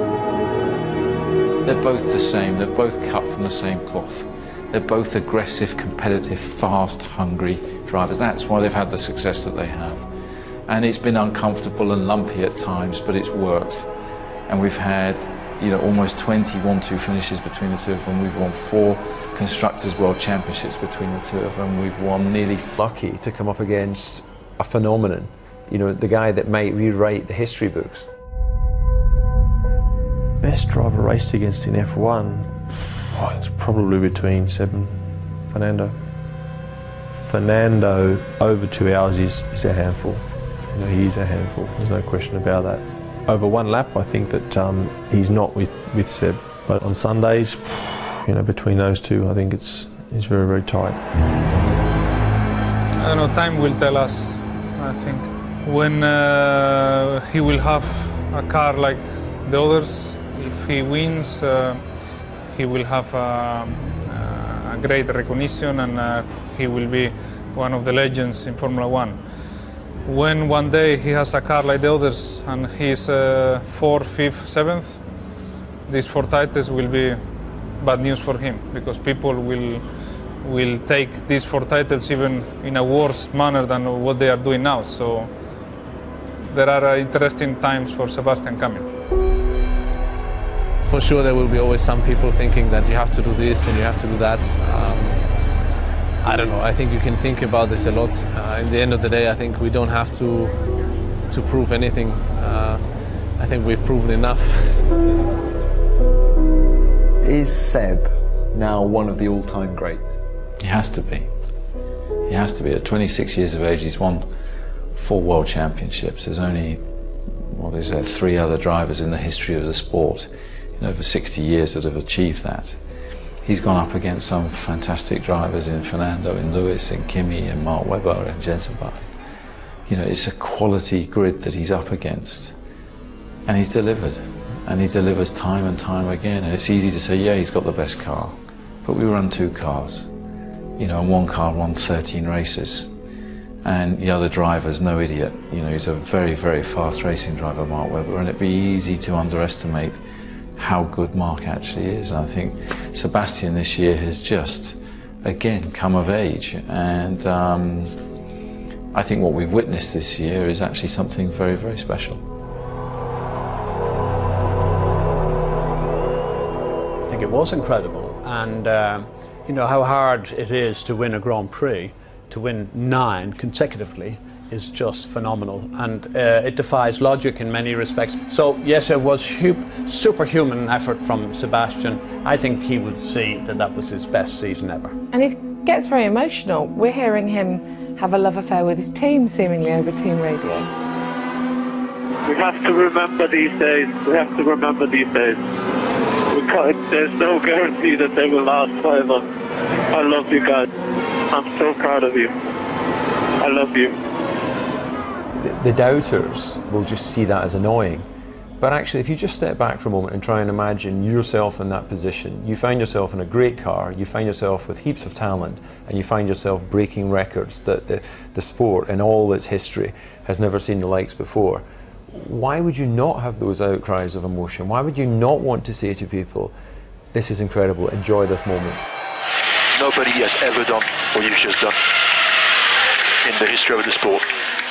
They're both the same. They're both cut from the same cloth. They're both aggressive, competitive, fast, hungry drivers. That's why they've had the success that they have. And it's been uncomfortable and lumpy at times, but it's worked. And we've had, you know, almost 20 1-2 finishes between the two of them. We've won four constructors world championships between the two of them. We've won nearly lucky to come up against a phenomenon. You know, the guy that might rewrite the history books. Best driver raced against in F1, oh, it's probably between Seb and Fernando. Fernando over two hours is, is a handful. You know, he is a handful. There's no question about that. Over one lap, I think that um, he's not with, with Seb. But on Sundays, you know, between those two, I think it's it's very very tight. I don't know, time will tell us, I think. When uh, he will have a car like the others, if he wins, uh, he will have a, a great recognition and uh, he will be one of the legends in Formula One. When one day he has a car like the others and he's uh, fourth, fifth, seventh, these four titles will be bad news for him because people will will take these four titles even in a worse manner than what they are doing now. So there are uh, interesting times for Sebastian coming. For sure, there will be always some people thinking that you have to do this and you have to do that. Um, I don't know. I think you can think about this a lot. Uh, in the end of the day, I think we don't have to to prove anything. Uh, I think we've proven enough. Is Seb now one of the all-time greats? He has to be. He has to be. At 26 years of age, he's won four world championships. There's only, what is there, three other drivers in the history of the sport in over 60 years that have achieved that. He's gone up against some fantastic drivers in Fernando, in Lewis, in Kimi, and Mark Webber, and Jenson Button. You know, it's a quality grid that he's up against. And he's delivered. And he delivers time and time again. And it's easy to say, yeah, he's got the best car. But we run two cars. You know, and one car won 13 races. And the other driver's no idiot. You know, he's a very, very fast racing driver, Mark Webber. And it'd be easy to underestimate how good Mark actually is. And I think Sebastian this year has just, again, come of age. And um, I think what we've witnessed this year is actually something very, very special. I think it was incredible. And um, you know how hard it is to win a Grand Prix, to win nine consecutively is just phenomenal and uh, it defies logic in many respects. So yes, it was hu- superhuman effort from Sebastian. I think he would see that that was his best season ever. And he gets very emotional. We're hearing him have a love affair with his team, seemingly over team radio. We have to remember these days. We have to remember these days. We can't, there's no guarantee that they will last forever. I love you guys. I'm so proud of you. I love you. The, doubters will just see that as annoying. But actually, if you just step back for a moment and try and imagine yourself in that position, you find yourself in a great car, you find yourself with heaps of talent, and you find yourself breaking records that the, the sport in all its history has never seen the likes before. Why would you not have those outcries of emotion? Why would you not want to say to people, this is incredible, enjoy this moment? Nobody has ever done what you've just done in the history of the sport.